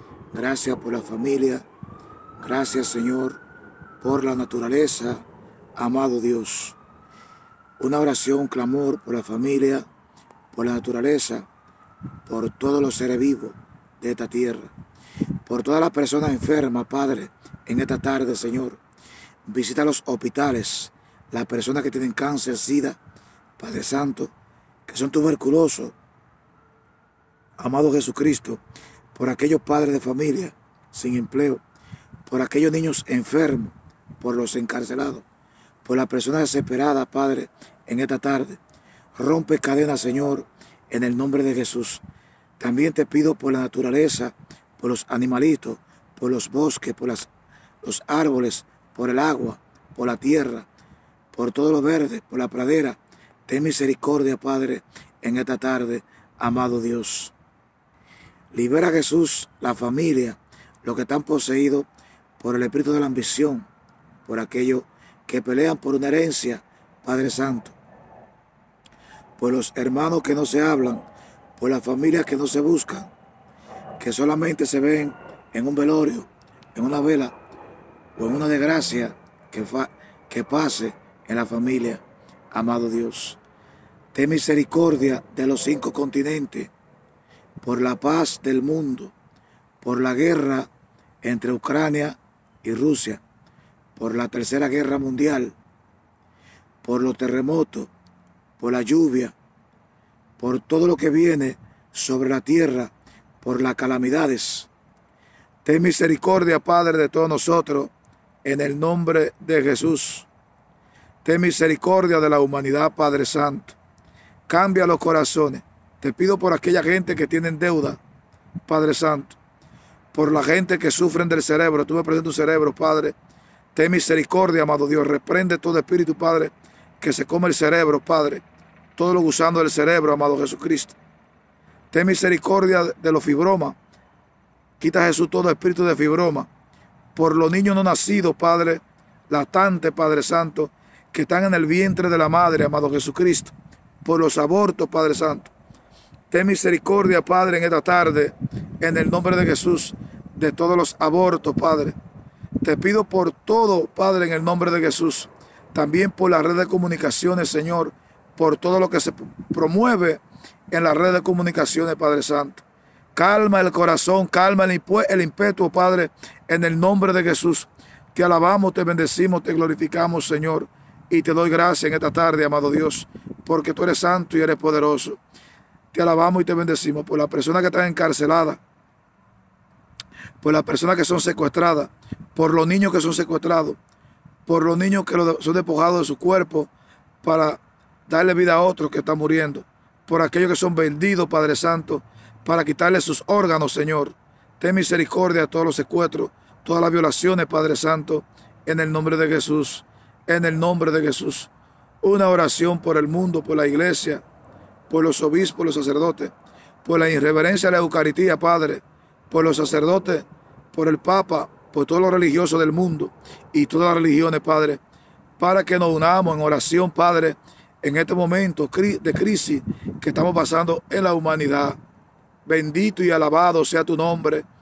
Gracias por la familia. Gracias, Señor, por la naturaleza, amado Dios. Una oración, un clamor por la familia, por la naturaleza, por todos los seres vivos de esta tierra, por todas las personas enfermas, Padre, en esta tarde, Señor. Visita los hospitales, las personas que tienen cáncer, sida, Padre Santo, que son tuberculosos, amado Jesucristo, por aquellos padres de familia sin empleo, por aquellos niños enfermos, por los encarcelados, por las personas desesperadas, Padre, en esta tarde. Rompe cadenas, Señor, en el nombre de Jesús. También te pido por la naturaleza, por los animalitos, por los bosques, por las, los árboles, por el agua, por la tierra, por todo lo verde, por la pradera. Ten misericordia, Padre, en esta tarde, amado Dios. Libera a Jesús, la familia, los que están poseídos por el espíritu de la ambición, por aquellos que pelean por una herencia, Padre Santo. Por los hermanos que no se hablan, por las familias que no se buscan, que solamente se ven en un velorio, en una vela o en una desgracia que, que pase en la familia, amado Dios. Ten misericordia de los cinco continentes por la paz del mundo, por la guerra entre Ucrania y Rusia, por la tercera guerra mundial, por los terremotos, por la lluvia, por todo lo que viene sobre la tierra, por las calamidades. Ten misericordia, Padre, de todos nosotros, en el nombre de Jesús. Ten misericordia de la humanidad, Padre Santo. Cambia los corazones te pido por aquella gente que tienen deuda, Padre Santo. Por la gente que sufren del cerebro. Tú me presentas un cerebro, Padre. Ten misericordia, amado Dios. Reprende todo espíritu, Padre, que se come el cerebro, Padre. Todo lo gusano del cerebro, amado Jesucristo. Ten misericordia de los fibromas. Quita Jesús todo espíritu de fibroma. Por los niños no nacidos, Padre, latantes, Padre Santo, que están en el vientre de la madre, amado Jesucristo. Por los abortos, Padre Santo Ten misericordia, Padre, en esta tarde, en el nombre de Jesús, de todos los abortos, Padre. Te pido por todo, Padre, en el nombre de Jesús. También por la red de comunicaciones, Señor, por todo lo que se promueve en la red de comunicaciones, Padre Santo. Calma el corazón, calma el, el impetuo, Padre, en el nombre de Jesús. Te alabamos, te bendecimos, te glorificamos, Señor. Y te doy gracias en esta tarde, amado Dios, porque tú eres santo y eres poderoso. Te alabamos y te bendecimos por las personas que están encarceladas, por las personas que son secuestradas, por los niños que son secuestrados, por los niños que son despojados de su cuerpo para darle vida a otros que están muriendo, por aquellos que son vendidos, Padre Santo, para quitarle sus órganos, Señor. Ten misericordia a todos los secuestros, todas las violaciones, Padre Santo, en el nombre de Jesús, en el nombre de Jesús. Una oración por el mundo, por la iglesia, por los obispos, los sacerdotes, por la irreverencia a la Eucaristía, Padre, por los sacerdotes, por el Papa, por todos los religiosos del mundo y todas las religiones, Padre, para que nos unamos en oración, Padre, en este momento de crisis que estamos pasando en la humanidad. Bendito y alabado sea tu nombre.